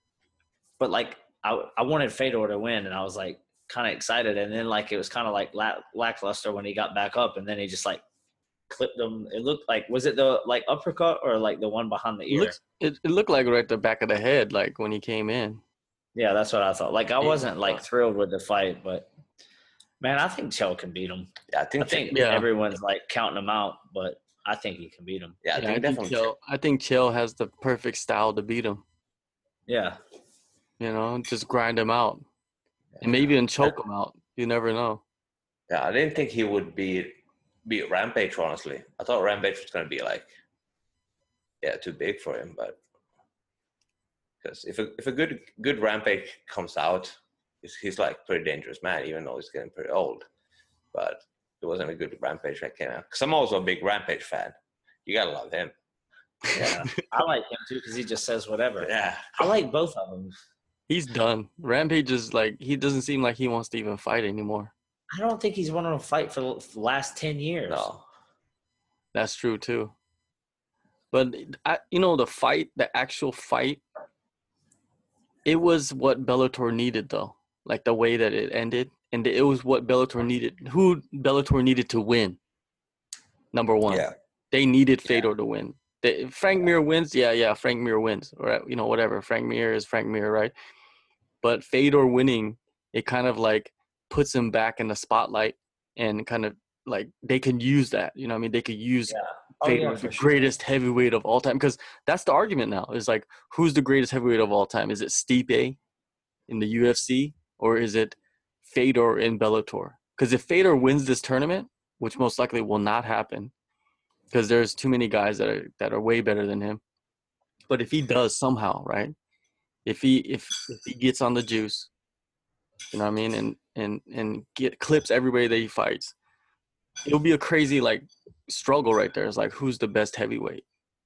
but like I I wanted Fedor to win, and I was like kind of excited, and then like it was kind of like lack, lackluster when he got back up, and then he just like clipped him. It looked like was it the like uppercut or like the one behind the it, ear? looks, it, it looked like right the back of the head, like when he came in. Yeah, that's what I thought. Like I wasn't like thrilled with the fight, but man, I think Chael can beat him. Yeah, I I think. think Yeah. everyone's like counting him out, but I think he can beat him. yeah, I Yeah, think I think definitely. I think Chael has the perfect style to beat him. Yeah. You know, just grind him out, and maybe even choke him out. You never know. Yeah, I didn't think he would beat beat Rampage. Honestly, I thought Rampage was gonna be like, yeah, too big for him. But because if a if a good good Rampage comes out, he's, he's like pretty dangerous man, even though he's getting pretty old. But it wasn't a good Rampage that came out. Because I'm also a big Rampage fan. You gotta love him. Yeah. I like him too because he just says whatever. Yeah, I like both of them. He's done. Rampage is like he doesn't seem like he wants to even fight anymore. I don't think he's won a fight for the last ten years. No. That's true too. But I, you know, the fight, the actual fight, it was what Bellator needed, though. Like the way that it ended, and it was what Bellator needed. Who Bellator needed to win? Number one, Yeah. they needed Yeah. Fedor to win. They, Frank Mir wins, yeah, yeah. Frank Mir wins, or you know, whatever. Frank Mir is Frank Mir, right? But Fedor winning, it kind of like puts him back in the spotlight, and kind of like they can use that. You know, what I mean, they could use Yeah. Oh, yeah, the sure. greatest heavyweight of all time. Because that's the argument now. Is like, who's the greatest heavyweight of all time? Is it Stipe in the UFC or is it Fedor in Bellator? Because if Fedor wins this tournament, which most likely will not happen, because there's too many guys that are that are way better than him. But if he does somehow, right? If he if if he gets on the juice, you know what I mean, and and and get clips everybody that he fights, it'll be a crazy like struggle right there. It's like who's the best heavyweight?